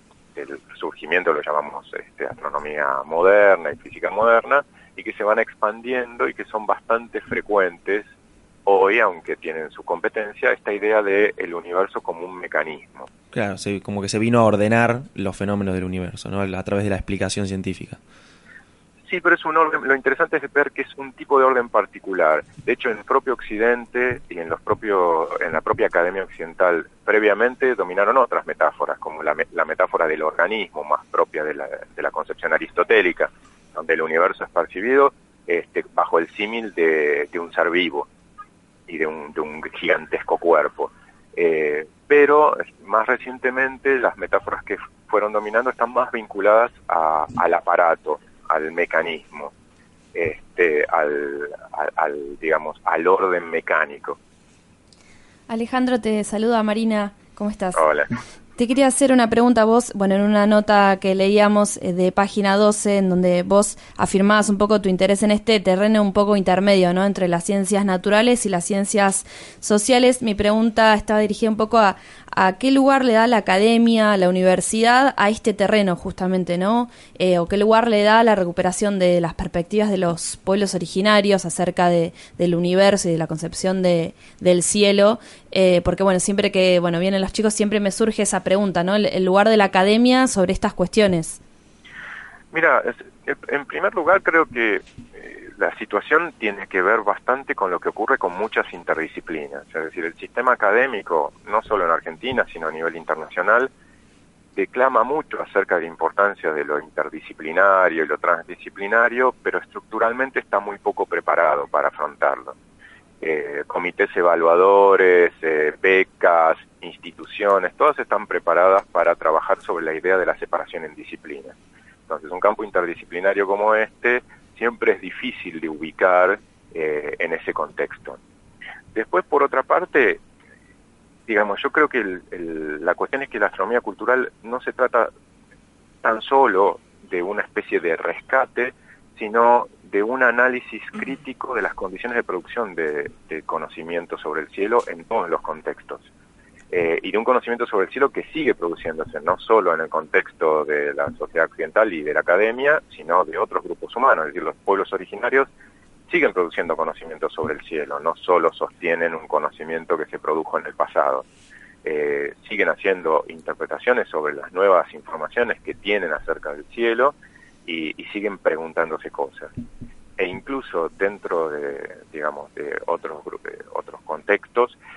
del surgimiento, lo llamamos este, astronomía moderna y física moderna, y que se van expandiendo y que son bastante frecuentes hoy, aunque tienen su competencia, esta idea de el universo como un mecanismo. Claro, como que se vino a ordenar los fenómenos del universo, ¿no? A través de la explicación científica. Sí, pero es un orden, lo interesante es ver que es un tipo de orden particular. De hecho, en el propio Occidente y en los propios, en la propia Academia Occidental, previamente dominaron otras metáforas, como la, la metáfora del organismo, más propia de la, de la concepción aristotélica, donde el universo es percibido este, bajo el símil de, de un ser vivo y de un, de un gigantesco cuerpo. Eh, pero más recientemente las metáforas que fueron dominando están más vinculadas a, al aparato, al mecanismo, este, al, al, digamos, al orden mecánico. Alejandro, te saluda Marina, ¿cómo estás? Hola. Te quería hacer una pregunta a vos, bueno, en una nota que leíamos eh, de página 12, en donde vos afirmabas un poco tu interés en este terreno un poco intermedio, ¿no? Entre las ciencias naturales y las ciencias sociales. Mi pregunta estaba dirigida un poco a, qué lugar le da la academia, la universidad a este terreno justamente, ¿no? Eh, o qué lugar le da la recuperación de las perspectivas de los pueblos originarios acerca de, del universo y de la concepción de, del cielo, eh, porque bueno, siempre que bueno vienen los chicos siempre me surge esa pregunta, ¿no? El, lugar de la academia sobre estas cuestiones. Mira, en primer lugar creo que la situación tiene que ver bastante con lo que ocurre con muchas interdisciplinas. Es decir, el sistema académico, no solo en Argentina, sino a nivel internacional, declama mucho acerca de la importancia de lo interdisciplinario y lo transdisciplinario, pero estructuralmente está muy poco preparado para afrontarlo. Eh, comités evaluadores, eh, becas, instituciones, todas están preparadas para trabajar sobre la idea de la separación en disciplinas. Entonces, un campo interdisciplinario como este siempre es difícil de ubicar eh, en ese contexto. Después, por otra parte, digamos, yo creo que la cuestión es que la astronomía cultural no se trata tan solo de una especie de rescate, sino de un análisis crítico de las condiciones de producción de, de conocimiento sobre el cielo en todos los contextos. Eh, y de un conocimiento sobre el cielo que sigue produciéndose, no solo en el contexto de la sociedad occidental y de la academia, sino de otros grupos humanos, es decir, los pueblos originarios siguen produciendo conocimiento sobre el cielo, no solo sostienen un conocimiento que se produjo en el pasado, eh, siguen haciendo interpretaciones sobre las nuevas informaciones que tienen acerca del cielo y, y siguen preguntándose cosas. E incluso dentro de, digamos, de otros, otros contextos,